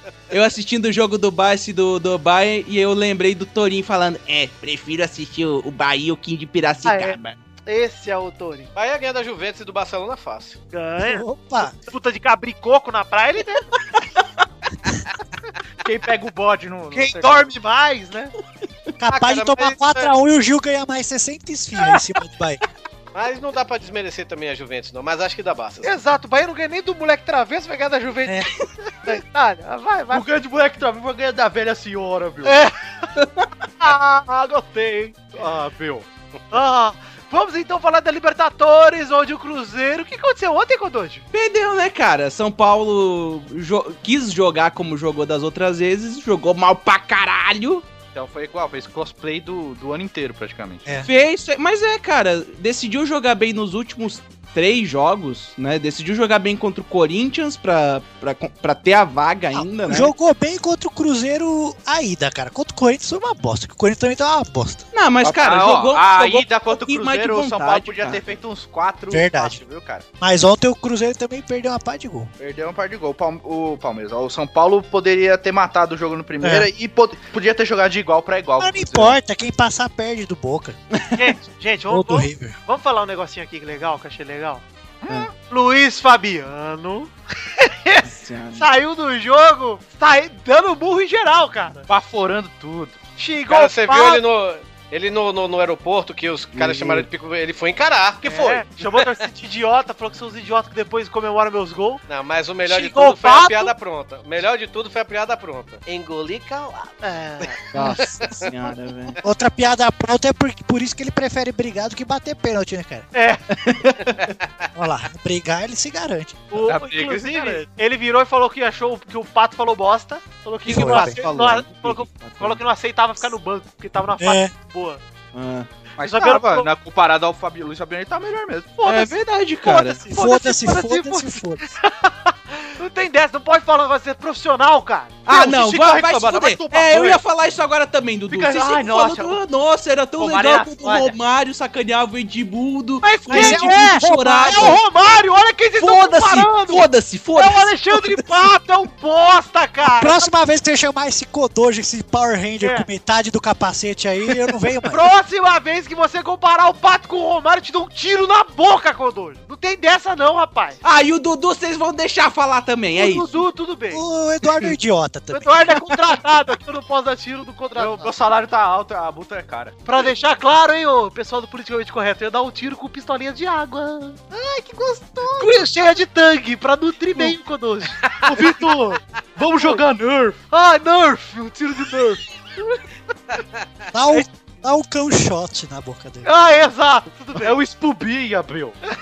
Eu assistindo o jogo do Barça e do, do Bayern e eu lembrei do Torinho falando: É, prefiro assistir o, o Bahia ou o King de Piracicaba. Ah, Esse é o Torinho. Bahia ganha da Juventus e do Barcelona fácil. né? Ganha. Opa, Puta de cabricoco na praia, ele né? Quem pega o bode no. Quem dorme mais, né? Ah, capaz cara, de tomar mas- é- 4x1 e o Gil ganhar mais 60 esfirras em cima do Bahia. Mas não dá pra desmerecer também a Juventus, não. Mas acho que dá Barça. sim. Exato, o Bahia não ganha nem do moleque travesso, vai ganhar da Juventus. Da Itália. Ah, Vai, vai. O grande moleque também vai ganhar da velha senhora, viu? É. Ah, gostei. Ah, viu? Ah, vamos então falar da Libertadores, onde o Cruzeiro. O que aconteceu ontem, Codote? Perdeu, né, cara? São Paulo jo- quis jogar como jogou das outras vezes, jogou mal pra caralho. Então foi igual, fez cosplay do, do ano inteiro, praticamente. É. Fez, mas é, cara, decidiu jogar bem nos últimos três jogos, né? Decidiu jogar bem contra o Corinthians pra, pra, pra ter a vaga Ah, ainda, né? Jogou bem contra o Cruzeiro a ida, cara. Contra o Corinthians foi uma bosta, que o Corinthians também tá uma bosta. Não, mas, cara, Ah, ó, jogou. a jogou ida com um contra o pouquinho mais de Cruzeiro, o São vontade, Paulo podia cara. ter feito uns quatro Verdade. fácil, viu, cara? Mas ontem o Cruzeiro também perdeu uma pá de gol. Perdeu um par de gol. O Palme- O Palmeiras, ó, o São Paulo poderia ter matado o jogo no primeiro É. e pod- podia ter jogado de igual pra igual. Mas não Cruzeiro. importa, quem passar perde do Boca. Gente, gente, Ou vamos, do vamos, River. vamos falar um negocinho aqui que legal, que eu achei legal. Luiz Fabiano saiu do jogo, tá aí dando burro em geral, cara. Baforando tudo. Xingou Cara, o você viu Fábio, ele no. Ele no, no, no aeroporto, que os caras chamaram de pico. Ele foi encarar. que foi? É, chamou a torcida de idiota, falou que são os idiotas que depois comemoram meus gols. Não, mas o melhor de Xingou tudo o foi a pato. piada pronta. O melhor de tudo foi a piada pronta. Engoli calado. É, Nossa senhora, velho. Outra piada pronta é por, por isso que ele prefere brigar do que bater pênalti, né, cara? É. Olha lá, brigar ele se garante. o- Tá briga, inclusive, ele virou e falou que achou que o Pato falou bosta. Falou que, Que não, foi, ace- não a- falou, que- falou que não aceitava ficar no banco, porque tava numa fase É. boa. Ah, Mas Só que eu- tava, na- comparado ao Fabio Luiz Fabiano, ele tá melhor mesmo. É Foda-se, verdade, cara. foda-se, Foda-se, foda-se, foda-se. não tem dessa, não pode falar um negócio de profissional, cara. Ah, Não, não, fica vai, vai se fuder. reclamando, vai tomar É, eu banho. ia falar isso agora também, Dudu. Fica- Vocês Ai, sempre nossa. falam, "Ah, nossa, era tão Romário legal era quando o foda." Romário sacaneava o Edmundo. Mas Mas quem tipo, é? chorava. É o Romário, olha quem vocês estão Foda-se, comparando. foda-se, É o foda-se. Alexandre Pato, é um bosta, cara. Próxima vez que você chamar esse Kodoji, esse Power Ranger É. com metade do capacete aí, eu não venho mais. Próxima vez que você comparar o Pato com o Romário, eu te dou um tiro na boca, Codolho. Não tem dessa não, rapaz. Ah, e o Dudu vocês vão deixar falar também, é o isso. Dudu, tudo bem. O Eduardo é um idiota O também. Eduardo é contratado, aqui eu não posso dar tiro do Meu, contratado. meu salário tá alto, a multa é cara. Pra deixar claro, hein, ô pessoal do Politicamente Correto, eu ia dar um tiro com pistolinha de água. Ai, que gostoso. Hum. Cunha cheia de tangue, pra nutrir bem o Kodoji. Ô, Vitor, vamos jogar Nerf. Ah, Nerf, um tiro de Nerf. Dá um, dá um cão shot na boca dele. Ah, exato, tudo bem. É o Spubinha, Bill.